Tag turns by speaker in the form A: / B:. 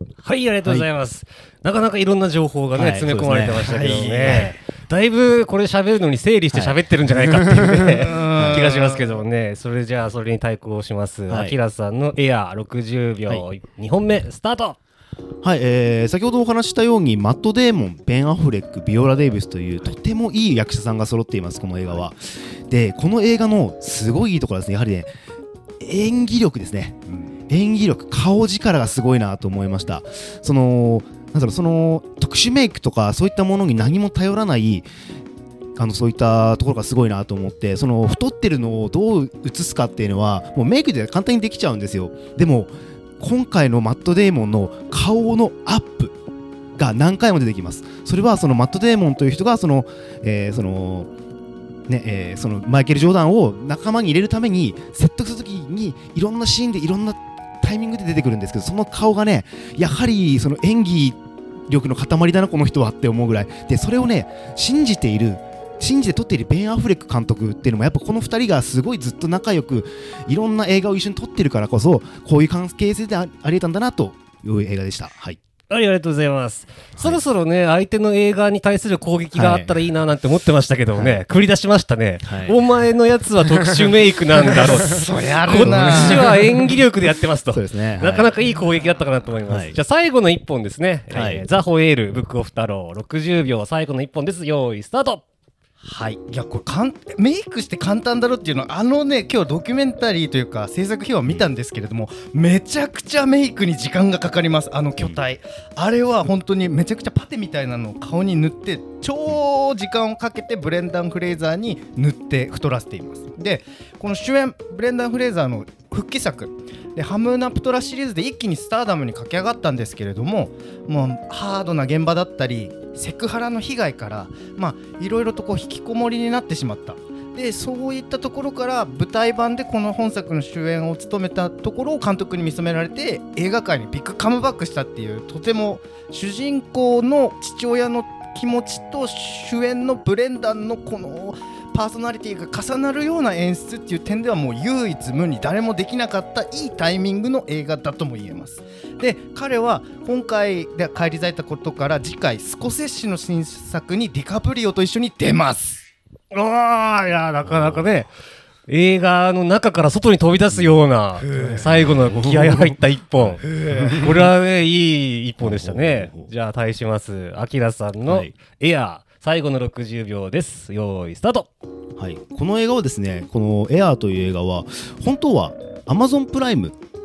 A: はい、ありがとうございます。なかなかいろんな情報がね、
B: はい
A: 詰め込まれてましたけどね。
C: ね。
A: だいぶこれ喋るのに整理して喋ってるんじゃないかっていうね、
C: うん
A: 気がしますけどもね。それじゃあ、それに対抗します。
B: はい
A: アキラさんのエアー60秒、
B: は
A: 2本目、スタート
B: はい、えー先ほどお話ししたようにマット・デーモン、ベン・アフレック、ビオラ・デイビスというとてもいい役者さんが揃っています、この映画は。で、この映画のすごいいいところはですね、やはりね、演技力ですね。演技力、顔力がすごいなと思いました。その、なんだろう、その特殊メイクとかそういったものに何も頼らないあのそういったところがすごいなと思ってその太ってるのをどう映すかっていうのはもうメイクで簡単にできちゃうんですよ。でも今回のマット・デーモンの顔のアップが何回も出てきます。それはそのマット・デーモンという人がその、えーそのねえーそのマイケル・ジョーダンを仲間に入れるために説得するときにいろんなシーンでいろんなタイミングで出てくるんですけどその顔がねやはりその演技力の塊だなこの人はって思うぐらい。でそれをね信じている信じて撮っているベン・アフレック監督っていうのもやっぱこの2人がすごいずっと仲良くいろんな映画を一緒に撮ってるからこそこういう関係性であありえたんだなという映画でした。はい
A: はい、ありがとうございます。そろそろね、相手の映画に対する攻撃があったらいいななんて思ってましたけどもね、
B: はい
A: 繰り出しましたね、
B: はい
A: お前のやつは特殊メイクなんだろう。
C: そりゃあ
A: こっちは演技力でやってますと。
B: そうですね
A: なかなかいい攻撃だったかなと思います。
B: はい
A: じゃあ最後の一本ですね。
B: はい
A: えーザ・ホエール、ブックオフ太郎、60秒、最後の一本です。用意、スタート
C: はい、いやこれかんメイクして簡単だろっていうのはあのね今日ドキュメンタリーというか制作費用を見たんですけれどもめちゃくちゃメイクに時間がかかりますあの巨体、あれは本当にめちゃくちゃパテみたいなのを顔に塗って超時間をかけてブレンダン・フレイザーに塗って太らせています。でこの主演ブレンダン・フレイザーの復帰作。でハムナプトラシリーズで一気にスターダムに駆け上がったんですけれどももうハードな現場だったりセクハラの被害からまあいろいろとこう引きこもりになってしまった。でそういったところから舞台版でこの本作の主演を務めたところを監督に認められて映画界にビッグカムバックしたっていうとても主人公の父親の気持ちと主演のブレンダンのこのパーソナリティが重なるような演出っていう点ではもう唯一無二誰もできなかったいいタイミングの映画だとも言えますで彼は今回で返り咲いたことから次回スコセッシの新作にディカプリオと一緒に出ます
A: ああ、いや、なかなかね、映画の中から外に飛び出すような、最後の気合入った一本。これはね、いい一本でしたね。じゃあ、対します。アキラさんの
B: はい
A: エアー、最後の60秒です。用意、スタート。
B: はい、この映画はですねこの「エアー」という映画は本当は Amazon プライム、